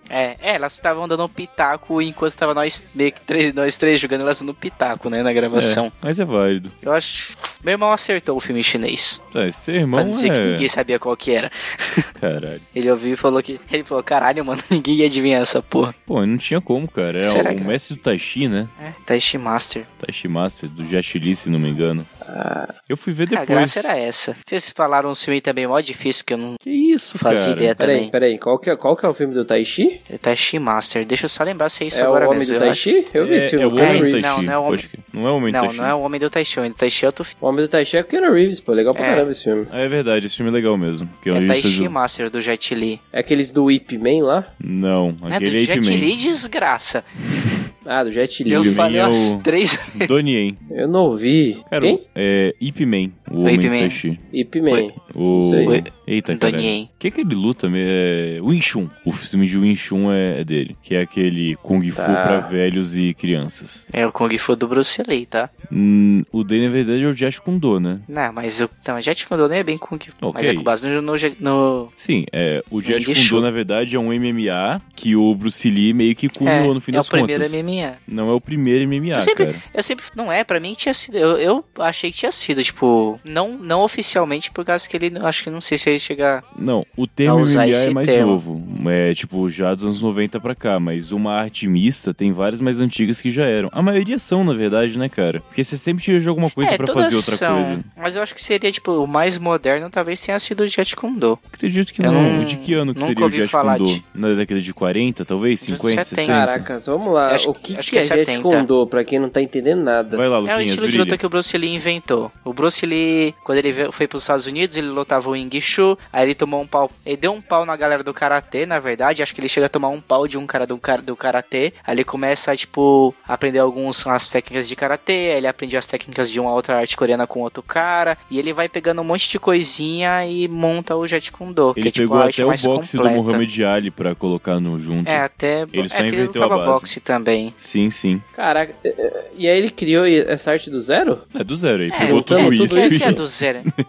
É, é, elas estavam dando um pitaco enquanto tava nós, meio que três, nós três jogando elas dando pitaco, né? Na gravação. É, mas é válido. Eu acho. Meu irmão acertou o filme chinês. É, esse Pra irmão não dizer que é... ninguém sabia qual que era. Caralho. Ele ouviu e falou que. Ele falou, caralho, mano, ninguém ia adivinhar essa porra. Pô, não tinha como, cara. É Será o que- mestre do Taishi, né? É, Taishi Master. Taishi Master, do Jet Li, se não me engano. Eu fui ver Ah, A depois. graça era essa. Vocês falaram um filme também mó difícil que eu não Que isso, fazia cara? ideia Peraí, também. peraí, qual que, é, qual que é o filme do Taishi? É Taishi Master. Deixa eu só lembrar se é isso é o agora Homem mesmo. do eu acho. Taishi? Eu vi é, esse filme. é o Homem Ai, do Keanu Reeves. Taishi. não, não é o homem- pode crer. Não é o Homem do Não, Taishi. não é o Homem do Taishi. O Homem do Taishi é outro filme. O Homem do Taishi é o Keanu Reeves, pô. Legal pra É. caramba esse filme. É verdade, esse filme é legal mesmo. Que eu É vi Taishi isso- Master do Jet Li. É aqueles do Ip Man lá? Não, Não é do aquele é Jet Ape Man. Li, desgraça. Ah, do Jet Li. eu Eu, Man falei é umas o- três Donnie Yen. não ouvi. Cara, Quem? é Ip Man, o O Ip Homem do Man. Taishi. Ip Man. O... Isso aí. Eita, cara. Donnie Yen. O que é que ele luta? mesmo? É... Wing Chun. O filme de Wing Chun é é dele. Que é aquele Kung Fu Tá. pra velhos e crianças. É o Kung Fu do Bruce Lee, tá? Hum, o dele, na verdade, é o Jesh Kundo, né? Não, mas o então, Jet Kundo nem é bem Kung Fu. Mas Ok. é com base no, no, no- Sim, é, o Jesh Wing Chun. Kundo, na verdade, é um MMA que o Bruce Lee meio que É, cunhou no fim é o das primeiro contas. MMA. Não é o primeiro MMA, Eu sempre- cara. Eu sempre. Não é, pra mim tinha sido. Eu, eu achei que tinha sido, tipo. Não, não oficialmente, por causa que ele. Acho que não sei se ele chegar. Não, o termo Não MMA usar é esse mais termo. novo. É tipo já dos anos 90 pra cá, mas uma arte mista tem várias mais antigas que já eram. A maioria são, na verdade, né, cara? Porque você sempre tira de alguma coisa é, pra todas fazer outra são, coisa. Mas eu acho que seria, tipo, o mais moderno talvez tenha sido o Jet Kundo. Acredito que Eu não. não- De que ano que nunca seria o ouvi Jet falar Kundo? de- Na década de 40, talvez? Dos 50, 70. 60? Caracas, vamos lá. Acho o que- que, acho que é que é Jet 70. Kondo, pra quem não tá entendendo nada? Vai lá, É o Luquinhas, estilo de brilha. luta que o Bruce Lee inventou. O Bruce Lee, quando ele veio- foi pros Estados Unidos, ele lutava o Wing Chun, aí ele tomou um pau, ele deu um pau na galera do Karatê, na verdade, acho que ele chega a tomar um pau de um cara do, cara- do Karatê, aí ele começa, tipo, a aprender algumas as técnicas de Karatê, aí ele aprende as técnicas de uma outra arte coreana com outro cara, e ele vai pegando um monte de coisinha e monta o Jet Kundo, que Ele é tipo pegou a arte até o mais boxe completa. do Muhammad Ali pra colocar no junto. É, até... Ele só é, porque inverteu a lutava base. boxe também. Sim, sim. Caraca, é, é, e aí ele criou essa arte do zero? É do zero aí. É, Pegou tudo tudo é, isso. tudo que é do zero.